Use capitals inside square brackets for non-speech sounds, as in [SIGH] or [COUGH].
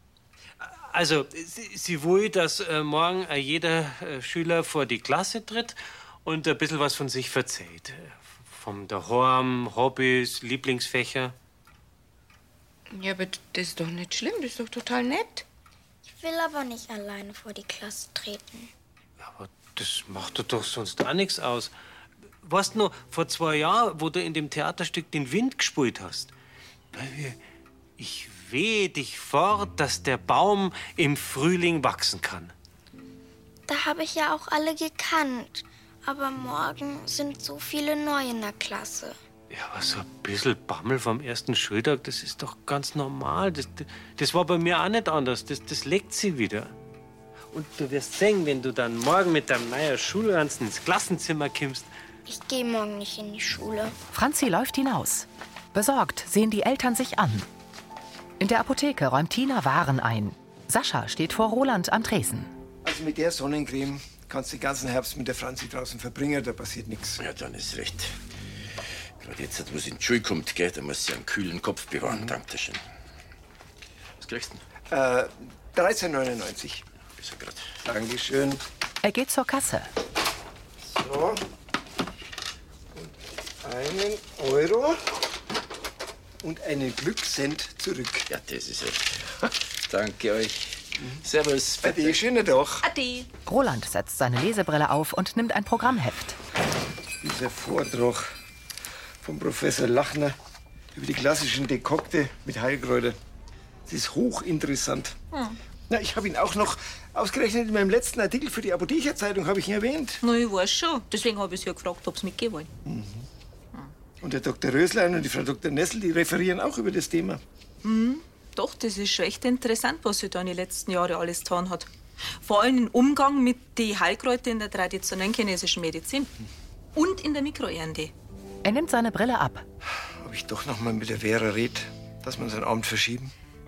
also sie, sie will, dass äh, morgen äh, jeder äh, Schüler vor die Klasse tritt und ein bisschen was von sich verzählt. Äh, Vom Daheim, Hobbys, Lieblingsfächer. Ja, aber das ist doch nicht schlimm. Das ist doch total nett. Ich will aber nicht alleine vor die Klasse treten. Aber das macht dir doch sonst auch nichts aus. Weißt du noch, vor zwei Jahren, wo du in dem Theaterstück den Wind gespielt hast? Weil wir- Ich wehe dich fort, dass der Baum im Frühling wachsen kann. Da habe ich ja auch alle gekannt. Aber morgen sind so viele neu in der Klasse. Ja, aber so ein bisschen Bammel vom ersten Schultag, das ist doch ganz normal. Das, das war bei mir auch nicht anders. Das, das legt sie wieder. Und du wirst sehen, wenn du dann morgen mit deinem neuen Schulranzen ins Klassenzimmer kommst. Ich gehe morgen nicht in [LAUGHS] die Schule. Franzi läuft hinaus. Besorgt sehen die Eltern sich an. In der Apotheke räumt Tina Waren ein. Sascha steht vor Roland am Tresen. Also mit der Sonnencreme kannst du den ganzen Herbst mit der Franzi draußen verbringen, da passiert nichts. Ja, dann ist recht. Gerade jetzt, wo sie in die Schule kommt, gell, da muss sie einen kühlen Kopf bewahren. Dankeschön. Was kriegst du denn? Äh, 13,99. Bis grad. Dankeschön. Er geht zur Kasse. So. Und einen Euro und einen Glückcent zurück. Ja, das ist recht. [LAUGHS] Danke euch. Mhm. Servus. Ade, schönen Tag. Ade. Roland setzt seine Lesebrille auf und nimmt ein Programmheft. Dieser Vortrag von Professor Lachner über die klassischen Dekokte mit Heilkräutern. Das ist hochinteressant. Hm. Na, ich habe ihn auch noch ausgerechnet in meinem letzten Artikel für die Apothekerzeitung habe ich ihn erwähnt. Na, ich weiß schon. Deswegen habe ich sie ja gefragt, ob sie mitgehen wollen. Mhm. Und der Dr. Röslein und die Frau Dr. Nessel, die referieren auch über das Thema. Hm, doch, das ist schon echt interessant, was sie da in den letzten Jahren alles getan hat. Vor allem im Umgang mit den Heilkräutern in der traditionellen chinesischen Medizin. Und in der Mikroernte. Er nimmt seine Brille ab. Ob ich doch noch mal mit der Vera red, dass wir unseren Abend verschieben?